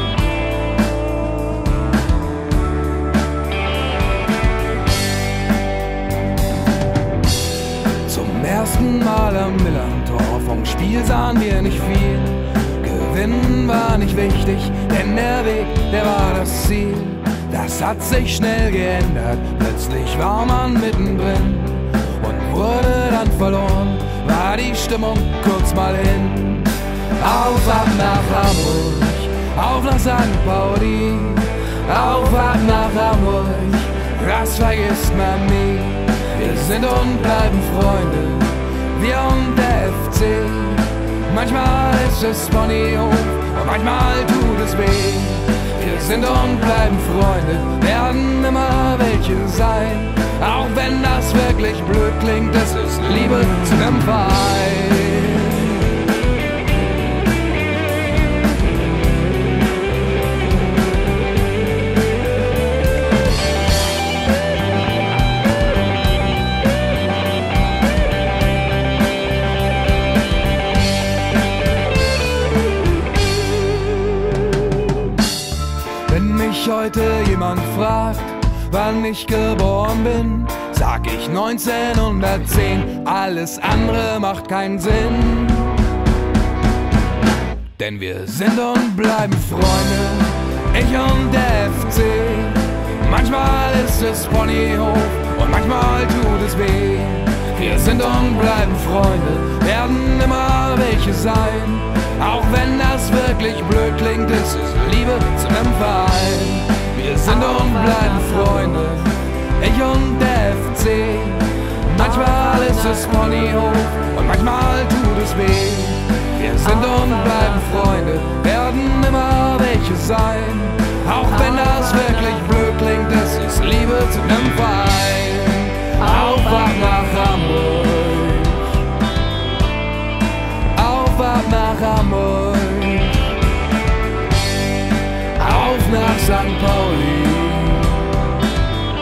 Ersten Mal am Millantor vom Spiel sahen wir nicht viel. Gewinnen war nicht wichtig, denn der Weg, der war das Ziel. Das hat sich schnell geändert, plötzlich war man mittendrin und wurde dann verloren, war die Stimmung kurz mal hin. Auf ab nach Hamburg, auf nach St. Pauli, auf ab nach Hamburg, das vergisst man nie. Wir sind und bleiben Freunde, Manchmal ist es Ponyhof und manchmal tut es weh. Wir sind und bleiben Freunde, werden immer welche sein. Auch wenn das wirklich blöd klingt, es ist Liebe zu dem Verein. Mich heute jemand fragt, wann ich geboren bin, sag ich 1910. Alles andere macht keinen Sinn. Denn wir sind und bleiben Freunde, ich und der FC. Manchmal ist es Ponyhof und manchmal tut es weh. Wir sind und bleiben Freunde, werden immer welche sein. Auch wenn das wirklich blöd klingt, es ist Liebe bleiben Freunde, ich und der FC. Manchmal ist es Ponyhof und manchmal tut es weh. Wir sind und bleiben Freunde, werden immer welche sein. Auch wenn das wirklich blöd klingt, es ist Liebe zu einem Verein. Auf ab nach Hamburg. Auf ab nach Hamburg. Auf nach St. Pauli.